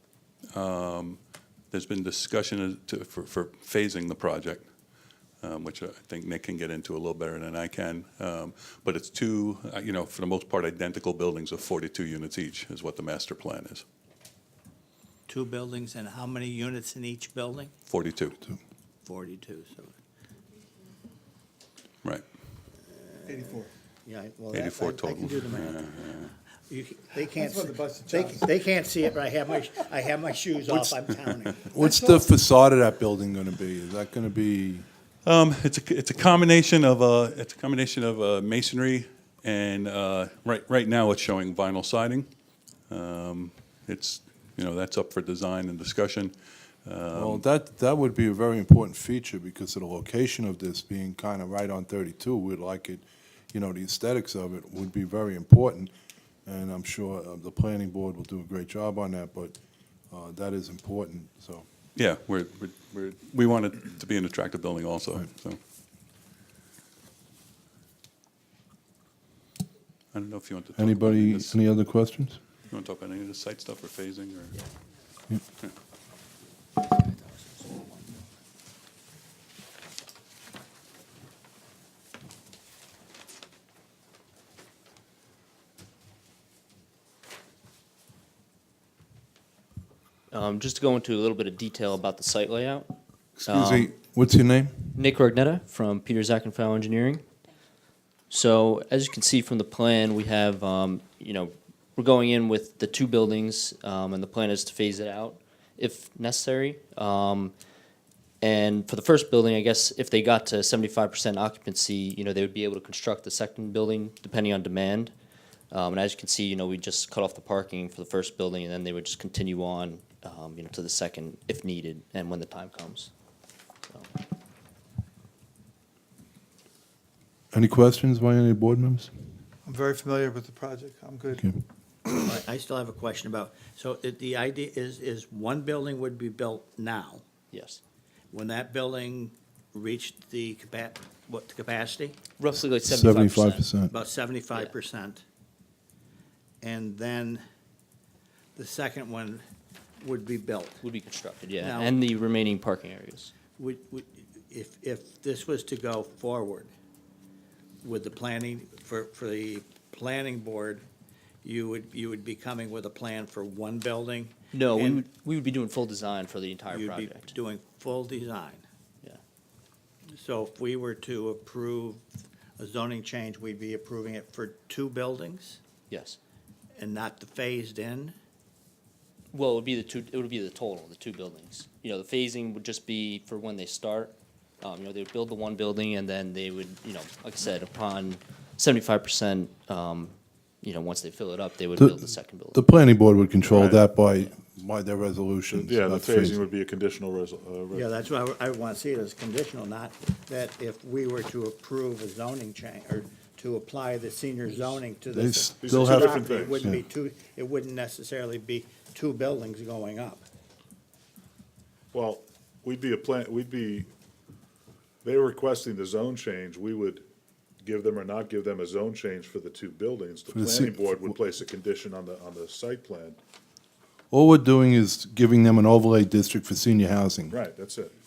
Um, There's been discussion as to- for for phasing the project, um, which I think Nick can get into a little better than I can. Um, But it's two, uh, you know, for the most part, identical buildings of 42 units each is what the master plan is, Two buildings and how many units in each building? 42, Forty-two, so, right, 84. yeah, well, that- 84 I- I can total. do the math. You c- They can't, That's what see- the bus is they, telling us. they can't see it, but I have my, sh- I have my shoes off, I'm counting. What's the facade of that building going to be? Is that going to be, Um, It's a it's a combination of, uh, it's a combination of uh, masonry and, uh, right right now, it's showing vinyl siding. Um, It's, you know, that's up for design and discussion. well, that, that would be a very important feature because of the location of this being kind of right on 32. We'd like it, you know, the aesthetics of it would be very important. And I'm sure uh, the planning board will do a great job on that, but uh, that is important, so. Yeah, we're, we're- we're, we want it to be an attractive building also, so. I don't know if you want to. talk about any Anybody, of this- You any other questions? want to talk about any of the site stuff or phasing or? Um, just to go into a little bit of detail about the site layout, Excuse me, what's your name? Nick Rognetta from Peter Zackenfau Engineering. So as you can see from the plan, we have, um, you know, we're going in with the two buildings, um, and the plan is to phase it out if necessary. Um, and for the first building, I guess if they got to seventy-five percent occupancy, you know, they would be able to construct the second building depending on demand. Um, and as you can see, you know, we just cut off the parking for the first building, and then they would just continue on, um, you know, to the second if needed and when the time comes. Any questions by any board members? I'm very familiar with the project. I'm good. Okay. I- I still have a question about, so it- the idea is, is one building would be built now. Yes. When that building reached the capa, what, the capacity? Roughly like Seventy-five 75%. percent. About seventy-five percent. And then the second one would be built. Would be constructed, yeah, Now- and the remaining parking areas. Would, would, if, if this was to go forward with the planning, for, for the planning board, you would, you would be coming with a plan for one building? No, we and would, we would be doing full design for the entire You'd be project. doing full design? Yeah. So if we were to approve a zoning change, we'd be approving it for two buildings Yes. and not the phased in? Well, it would be the two, it would be the total, the two buildings. You know, the phasing would just be for when they start. Um, you know, they would build the one building and then they would, you know, like I said, upon seventy-five percent, um, you know, once they fill it up, they would The- build the second The building. planning board would control Right. that by, by their resolutions. Yeah, the not phasing would be a conditional res, uh, Yeah, res- that's why I want to see it as conditional, not that if we were to approve a zoning change, or to apply the senior zoning to They this. still These are two have. different property, It things. wouldn't be two, it wouldn't necessarily be two buildings going up. well, we'd be a plan, we'd be, they were requesting the zone change, we would give them or not give them a zone change for the two buildings. The the se- planning board would place a condition on the, on the site plan. All we're doing is giving them an overlay district for senior housing. Right, that's it.